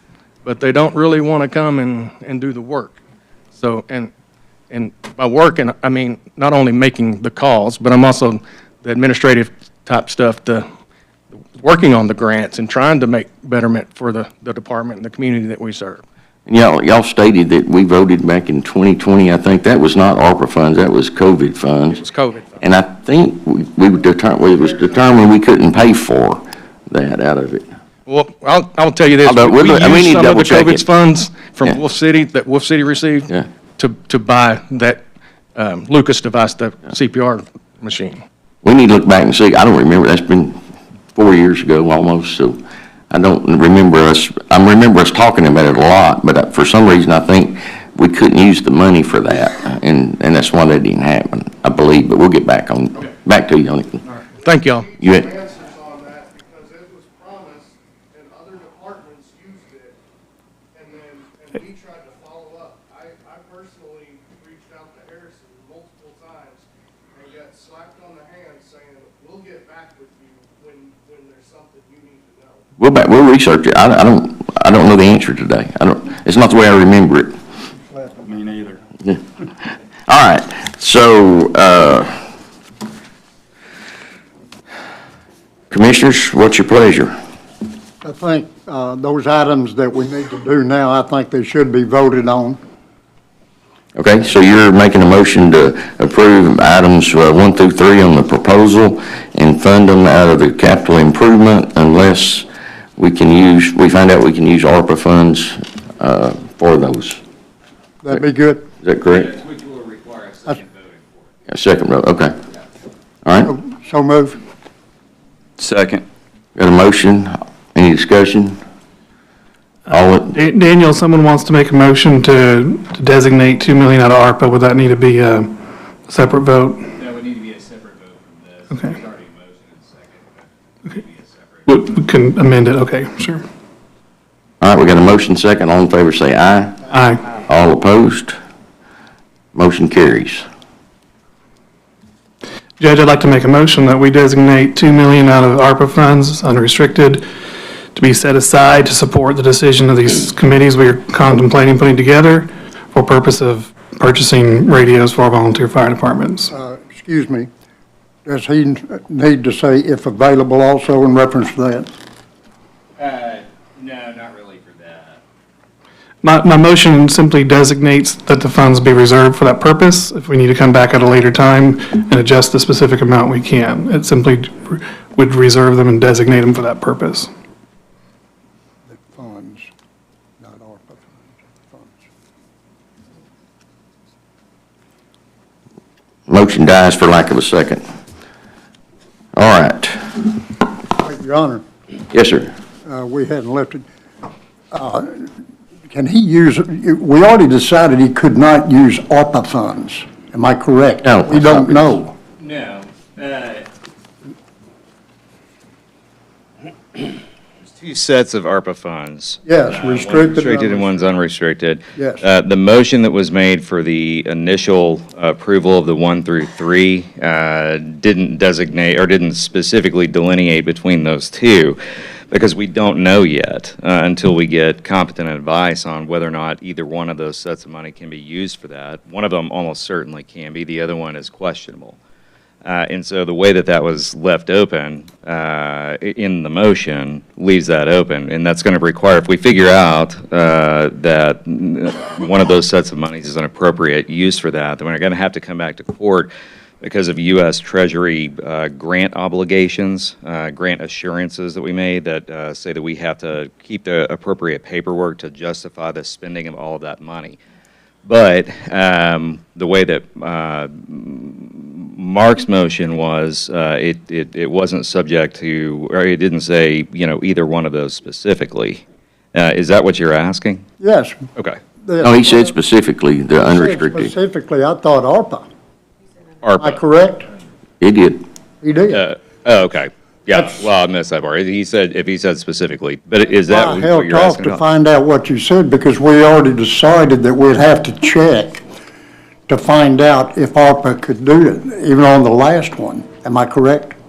but they don't really want to come and, and do the work. So, and, and by working, I mean, not only making the calls, but I'm also the administrative type stuff, the, working on the grants and trying to make betterment for the, the department and the community that we serve. And y'all, y'all stated that we voted back in 2020, I think, that was not ARPA funds, that was COVID funds. It's COVID. And I think we we were determined, we was determined we couldn't pay for that out of it. Well, I'll, I'll tell you this, Although, we we- we need used to some of the double-check COVID's it. funds Yeah. from Wolf City, that Wolf City received, Yeah. to, to buy that um, Lucas device, the CPR machine. We need to look back and see, I don't remember, that's been four years ago almost, so I don't remember us, I remember us talking about it a lot, but I- for some reason, I think we couldn't use the money for that, and, and that's why that didn't happen, I believe, but we'll get back on, back to you on it. Thank y'all. You Answers had- on that because it was promised and other departments used it. And then, and we tried to follow up. I, I personally reached out to Harrison multiple times and got slapped on the hand saying, we'll get back with you when, when there's something you need to know. We'll back, we'll research it, I, I don't, I don't know the answer today, I don't, it's not the way I remember it. Me neither. All right, so, uh, Commissioners, what's your pleasure? I think uh, those items that we need to do now, I think they should be voted on. Okay, so you're making a motion to approve items uh, one through three on the proposal and fund them out of the capital improvement unless we can use, we find out we can use ARPA funds uh, for those. Is That'd be good. that correct? Which will require a second voting for it. Yeah, Second row, okay. All right, Oh, So move. Second. got a motion, any discussion? All, in- Da- Daniel, someone wants to make a motion to to designate 2 million out of ARPA. Would that need to be a separate vote? That would need to be a separate vote from this. Okay. There's already a motion and second, but it would be a separate. We we can amend it, okay, sure. all right, we got a motion second, all in favor say aye. Aye. All opposed? Motion carries. Judge, I'd like to make a motion that we designate 2 million out of ARPA funds, unrestricted, to be set aside to support the decision of these committees we are contemplating putting together for purpose of purchasing radios for our volunteer fire departments. Uh, Excuse me. Does he need to say if available also in reference to that? Uh, no, not really for that. My, my motion simply designates that the funds be reserved for that purpose. If we need to come back at a later time and adjust the specific amount, we can. It simply would reserve them and designate them for that purpose. The funds, not ARPA funds, funds. Motion dies for lack of a second. All right, Wait, Your Honor, yes, sir. uh, we hadn't left it. Uh, Can he use, we already decided he could not use ARPA funds. Am I correct? No. We don't know. No, uh. There's two sets of ARPA funds. Yes, Uh, one's restricted and Restricted unrestricted. and one's unrestricted. Yes. Uh, the motion that was made for the initial approval of the one through three, uh, didn't designate, or didn't specifically delineate between those two, because we don't know yet, uh, until we get competent advice on whether or not either one of those sets of money can be used for that. One of them almost certainly can be, the other one is questionable. Uh, And so the way that that was left open uh, i- in the motion leaves that open, and that's going to require, if we figure out uh, that n- one of those sets of monies is an appropriate use for that, then we're going to have to come back to court because of U.S. Treasury uh, grant obligations, uh, grant assurances that we made that uh, say that we have to keep the appropriate paperwork to justify the spending of all of that money. But um, the way that uh, Mark's motion was, uh, it, it, it wasn't subject to, or it didn't say, you know, either one of those specifically. Uh, is that what you're asking? Yes. Okay. No, he said specifically the Said unrestricted. Specifically, I thought ARPA. Am I ARPA. correct? He did. He did. Uh, oh, okay. Yeah, well, I missed that part. He said, if he said specifically, but is that I what held you're off asking to about? find out what you said because we already decided that we'd have to check to find out if ARPA could do it, even on the last one. Am I correct?